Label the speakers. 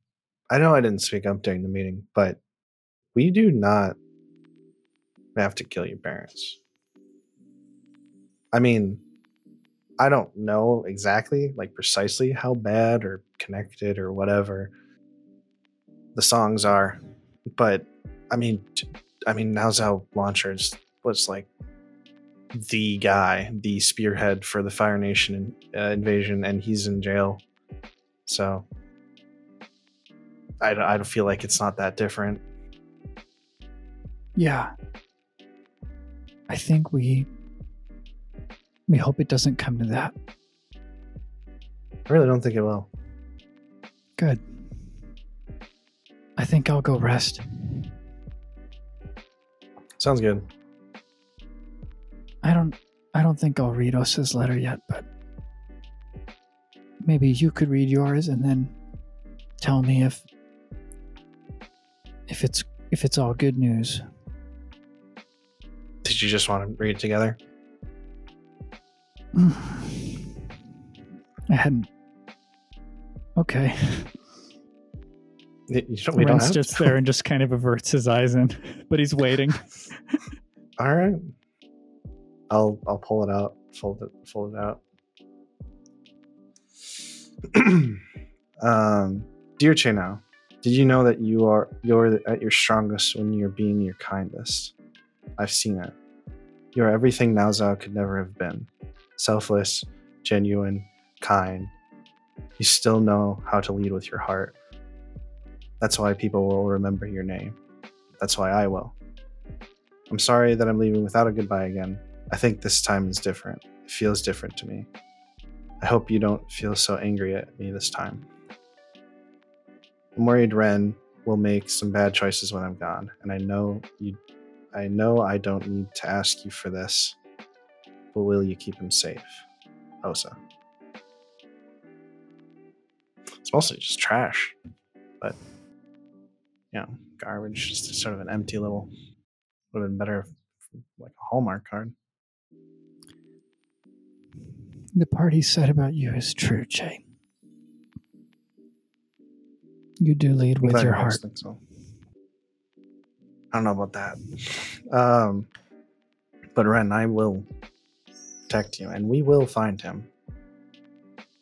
Speaker 1: I know I didn't speak up during the meeting, but we do not have to kill your parents. I mean, I don't know exactly, like precisely how bad or connected or whatever the songs are, but I mean, I mean, Naozao Launchers was like the guy, the spearhead for the Fire Nation uh, invasion, and he's in jail. So I, I don't feel like it's not that different.
Speaker 2: Yeah. I think we we hope it doesn't come to that.
Speaker 1: I really don't think it will.
Speaker 2: Good. I think I'll go rest.
Speaker 1: Sounds good.
Speaker 2: I don't I don't think I'll read Osa's letter yet, but maybe you could read yours and then tell me if if it's if it's all good news.
Speaker 1: Did you just want to read it together?
Speaker 2: I hadn't Okay.
Speaker 1: Y- You don't, we
Speaker 2: Ren sits
Speaker 1: to.
Speaker 2: there and just kind of averts his eyes in, but he's waiting.
Speaker 1: All right. I'll I'll pull it out. Fold it. Fold it out. um, dear Cheno, did you know that you are you're at your strongest when you're being your kindest? I've seen it. You're everything Naozao could never have been. Selfless, genuine, kind. You still know how to lead with your heart. That's why people will remember your name. That's why I will. I'm sorry that I'm leaving without a goodbye again. I think this time is different. It feels different to me. I hope you don't feel so angry at me this time. I'm worried Ren will make some bad choices when I'm gone, and I know you I know I don't need to ask you for this, but will you keep him safe? Osa. It's mostly just trash, but yeah, garbage, just sort of an empty little would have been better if, like a Hallmark card.
Speaker 2: The part he said about you is true, Jay. You do lead with your heart.
Speaker 1: so. I don't know about that. Um, but Ren, I will protect you, and we will find him.